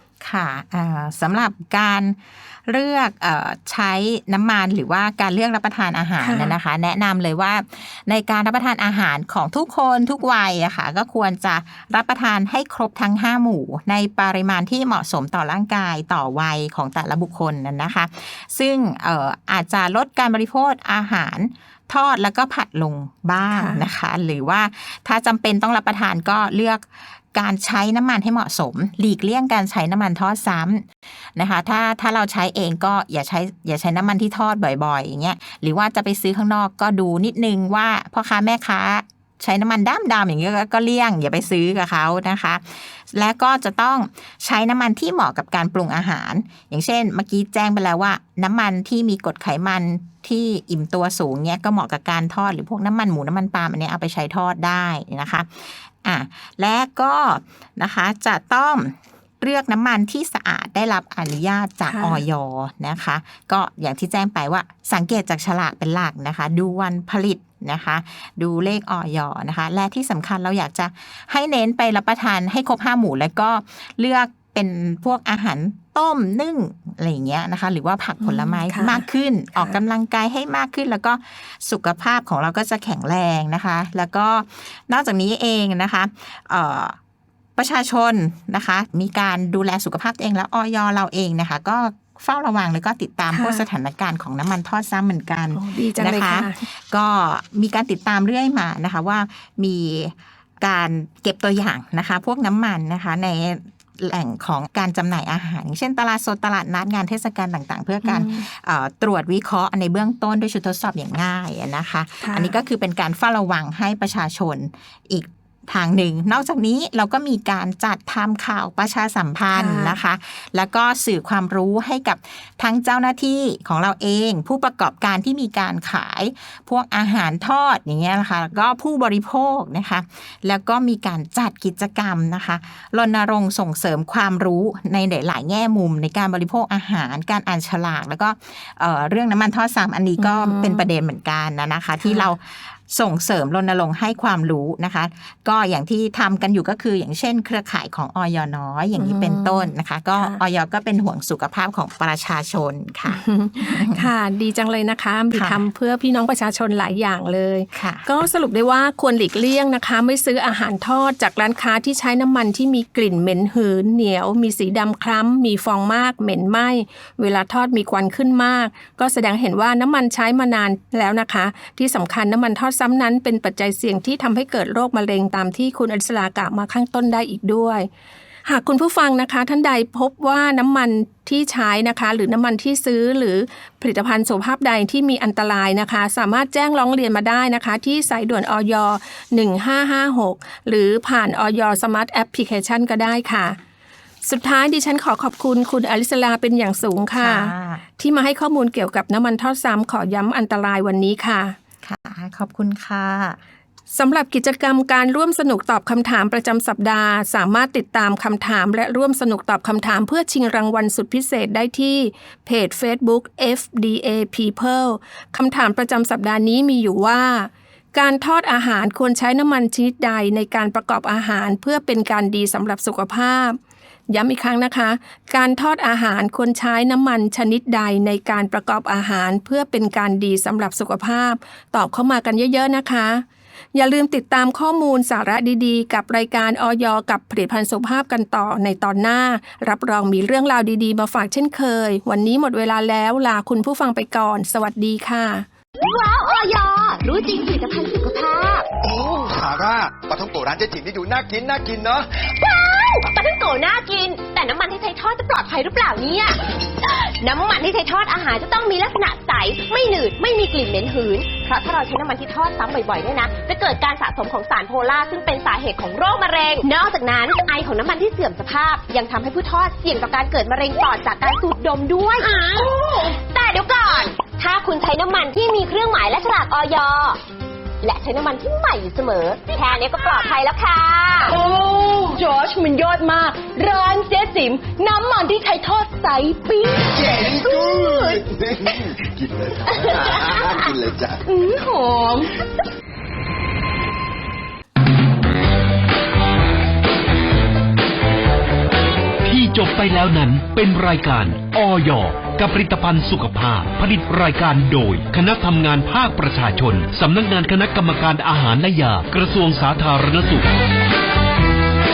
ค่ะอ่าสำหรับการเลือกเออใช้น้ำมันหรือว่าการเลือกรับประทานอาหารค่ะเนยนะคะ แนะนำเลยว่าในการรับประทานอาหารของทุกคนทุกวัยอะค่ะก็ควรจะรับประทานให้ครบทั้ง 5 หมู่ ในปริมาณที่เหมาะสมต่อร่างกายต่อวัยของแต่ละบุคคลนั้นนะคะ ซึ่งเอ่ออาจจะลดการบริโภคอาหารทอดแล้วก็ผัดลงบ้างค่ะนะคะ หรือว่าถ้าจำเป็นต้องรับประทานก็เลือก การใช้น้ำมันให้เหมาะสม หลีกเลี่ยงการใช้น้ำมันทอดซ้ำนะคะ ถ้าถ้าเราใช้เองก็อย่าใช้อย่าใช้น้ำมันที่ทอดบ่อยๆอย่างเงี้ยหรือว่าจะไปซื้อข้างนอกก็ดูนิดนึงว่าพ่อค้าแม่ค้าใช้น้ำมันดำๆอย่างเงี้ยก็เลี่ยง อย่าไปซื้อกับเขานะคะ และก็จะต้องใช้น้ำมันที่เหมาะกับการปรุงอาหาร อย่างเช่น เมื่อกี้แจ้งไปแล้วว่า น้ำมันที่มีกรดไขมันที่อิ่มตัวสูงเนี้ยก็เหมาะกับการทอดหรือพวกน้ำมันหมูน้ำมันปาล์มอันนี้เอาไปใช้ทอดได้นะคะ อะและก็นะคะจะต้องเลือกน้ำมันที่สะอาดได้รับอนุญาตจากค่ะออยนะคะ ก็อย่างที่แจ้งไปว่าสังเกตจากฉลากเป็นหลักนะคะ ดูวันผลิตนะคะ ดูเลขออยนะคะ และที่สำคัญเราอยากจะให้เน้นไปรับประทานให้ครบห้าหมู่ แล้วก็เลือกเป็นพวกอาหาร ต้มนึ่งอะไรอย่างเงี้ยนะคะ หรือว่าผักผลไม้อืมค่ะมากขึ้นค่ะออกกำลังกายให้มากขึ้น แล้วก็สุขภาพของเราก็จะแข็งแรงนะคะ แล้วก็นอกจากนี้เองนะคะเอ่อประชาชนนะคะ มีการดูแลสุขภาพตัวเองแล้วออยเราเองนะคะ ก็เฝ้าระวังแล้วก็ติดตามค่ะพวกสถานการณ์ของน้ำมันทอดซ้ำเหมือนกันโอ้ดีจังเลยนะคะค่ะก็มีการติดตามเรื่อยมานะคะว่ามีการเก็บตัวอย่างนะคะ พวกน้ำมันนะคะใน แหล่งของการจำหน่ายอาหารอย่างเช่นตลาดสดตลาดนัดงานเทศกาลต่างๆ เพื่อการอืมเอ่อตรวจวิเคราะห์ในเบื้องต้นด้วยชุดทดสอบอย่างง่ายนะคะค่ะอันนี้ก็คือเป็นการเฝ้าระวังให้ประชาชนอีก ทางหนึ่ง นอกจากนี้เราก็มีการจัดทำข่าวประชาสัมพันธ์ค่ะนะคะ แล้วก็สื่อความรู้ให้กับทั้งเจ้าหน้าที่ของเราเอง ผู้ประกอบการที่มีการขายพวกอาหารทอดอย่างเงี้ยนะคะแล้วก็ผู้บริโภคนะคะ แล้วก็มีการจัดกิจกรรมนะคะรณรงค์ส่งเสริมความรู้ในหลายๆแง่มุมในการบริโภคอาหาร การอ่านฉลาก แล้วก็เอ่อเรื่องน้ำมันทอดซ้ำอันนี้ก็อืมเป็นประเด็นเหมือนกันนะนะคะ ที่เรา ส่งเสริมรณรงค์ให้ความรู้นะคะ ก็อย่างที่ทำกันอยู่ก็คืออย่างเช่น เครือข่ายของออยน้อย อย่างนี้เป็นต้นนะคะ ก็ค่ะออยก็เป็นห่วงสุขภาพของประชาชนค่ะ ค่ะ ดีจังเลยนะคะมีค่ะทำเพื่อพี่น้องประชาชนหลายอย่างเลยค่ะก็สรุปได้ว่าควรหลีกเลี่ยงนะคะ ไม่ซื้ออาหารทอดจากร้านค้าที่ใช้น้ำมันที่มีกลิ่นเหม็นหืนเหนียว มีสีดำคล้ำมีฟองมาก เหม็นไหม้เวลาทอดมีควันขึ้นมาก ก็แสดงเห็นว่าน้ำมันใช้มานานแล้วนะคะ ที่สำคัญน้ำมันทอดซ้ำนั้นเป็นปัจจัยเสี่ยงที่ทำให้เกิดโรคมะเร็งตามที่คุณอริสลากล่าวมาข้างต้นได้อีกด้วย หากคุณผู้ฟังนะคะ ท่านใดพบว่าน้ำมันที่ใช้นะคะ หรือน้ำมันที่ซื้อหรือผลิตภัณฑ์สุขภาพใดที่มีอันตรายนะคะ สามารถแจ้งร้องเรียนมาได้นะคะ ที่สายด่วนออย1556 หรือผ่านออยสมาร์ทแอปพลิเคชันก็ได้ค่ะสุดท้ายดิฉันขอขอบคุณคุณอลิสลาเป็นอย่างสูงค่ะ ที่มาให้ข้อมูลเกี่ยวกับน้ำมันทอดซ้ำขอย้ำอันตรายวันนี้ค่ะ ค่ะ ขอบคุณค่ะสำหรับกิจกรรมการร่วมสนุกตอบคำถามประจำสัปดาห์ สามารถติดตามคำถามและร่วมสนุกตอบคำถามเพื่อชิงรางวัลสุดพิเศษได้ที่เพจ Facebook FDA People คำถามประจำสัปดาห์นี้มีอยู่ว่า การทอดอาหารควรใช้น้ำมันชนิดใดในการประกอบอาหารเพื่อเป็นการดีสำหรับสุขภาพ ย้ำอีกครั้งนะคะ การทอดอาหารควรใช้น้ำมันชนิดใดในการประกอบอาหาร เพื่อเป็นการดีสำหรับสุขภาพ ตอบเข้ามากันเยอะ ๆ นะคะ อย่าลืมติดตามข้อมูลสาระดีๆ กับรายการออยกับผลิตภัณฑ์สุขภาพกันต่อในตอนหน้า รับรองมีเรื่องราวดีๆ มาฝากเช่นเคย วันนี้หมดเวลาแล้วลาคุณผู้ฟังไปก่อน สวัสดีค่ะว้าวออยรู้จริงผลิตภัณฑ์สุขภาพ โอ้ซาร่าปลาท่องโกร้านเจ๊จิ๋มนี่ดูน่ากินน่ากินเนาะว้าว ปลาท่องโกน่ากิน แต่น้ำมันที่ใช้ทอดจะปลอดภัยหรือเปล่าเนี่ย น้ำมันที่ใช้ทอดอาหารจะต้องมีลักษณะใส ไม่หนืด ไม่มีกลิ่นเหม็นหืน เพราะถ้าเราใช้น้ำมันที่ทอดซ้ำบ่อยๆเนี่ยนะ จะเกิดการสะสมของสารโพล่าซึ่งเป็นสาเหตุของโรคมะเร็ง นอกจากนั้นไอของน้ำมันที่เสื่อมสภาพ ยังทำให้ผู้ทอดเสี่ยงต่อการเกิดมะเร็งปอดจากการสูดดมด้วย แต่เดี๋ยวก่อน ถ้าคุณใช้น้ำมันที่มีเครื่องหมายและฉลากออย และใช้น้ำมันที่ใหม่อยู่เสมอ แค่นี้ก็ปลอดภัยแล้วค่ะ โอ้จอชมันยอดมาก ร้านเจ๊จิ๋มน้ำมันที่ใช้ทอดใสปิ้งเจ๋งกูดกินเลยจ้ะกินเลยจ้ะอือหอม ไปแล้วนั้นเป็นรายการออยกับผลิตภัณฑ์สุขภาพ ผลิตรายการโดย คณะทำงานภาคประชาชน สำนักงานคณะกรรมการอาหารและยากระทรวงสาธารณสุข